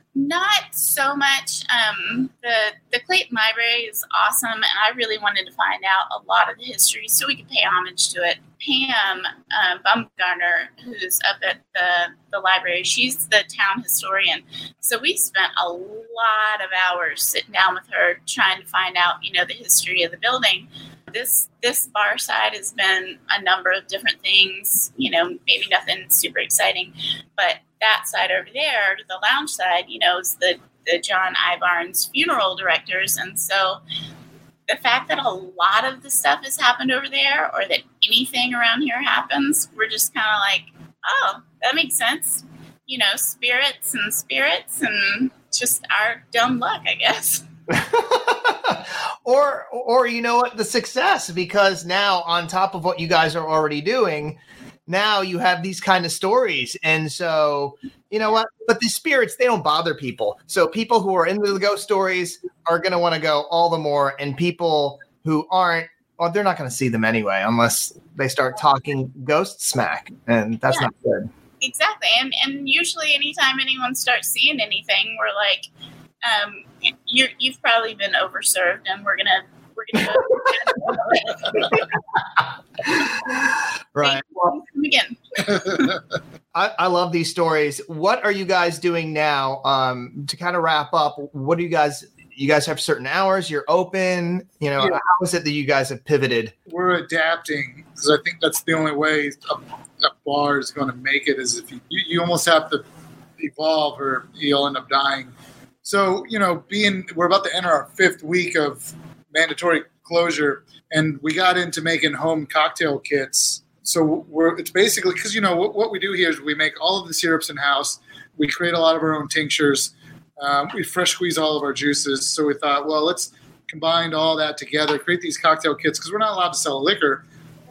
Not so much. Um, the the Clayton Library is awesome, and I really wanted to find out a lot of the history so we could pay homage to it. Pam uh, Bumgarner, who's up at the the library, she's the town historian. So we spent a lot of hours sitting down with her trying to find out, you know, the history of the building. This this bar side has been a number of different things, you know, maybe nothing super exciting, but that side over there, the lounge side, you know, is the the John I. Barnes funeral directors, and so the fact that a lot of the stuff has happened over there, or that anything around here happens, we're just kind of like, oh, that makes sense. You know, spirits and spirits, and just our dumb luck, I guess. or or you know what the success because now on top of what you guys are already doing now you have these kind of stories. And so you know what? But the spirits they don't bother people. So people who are into the ghost stories are going to want to go all the more. And people who aren't well they're not going to see them anyway unless they start talking ghost smack. And that's Yeah. not good. Exactly, and and usually anytime anyone starts seeing anything, we're like, um, you you've probably been overserved, and we're gonna we're gonna right come again. I, I love these stories. What are you guys doing now? Um, to kind of wrap up, what do you guys? You guys have certain hours. You're open. You know, Yeah. how is it that you guys have pivoted? We're adapting because I think that's the only way a, a bar is going to make it. Is if you, you, you almost have to evolve or you'll end up dying. So you know, being we're about to enter our fifth week of mandatory closure, and we got into making home cocktail kits. So we're it's basically because you know what, what we do here is we make all of the syrups in house. We create a lot of our own tinctures. Um, we fresh squeeze all of our juices. So we thought, well, let's combine all that together, create these cocktail kits because we're not allowed to sell liquor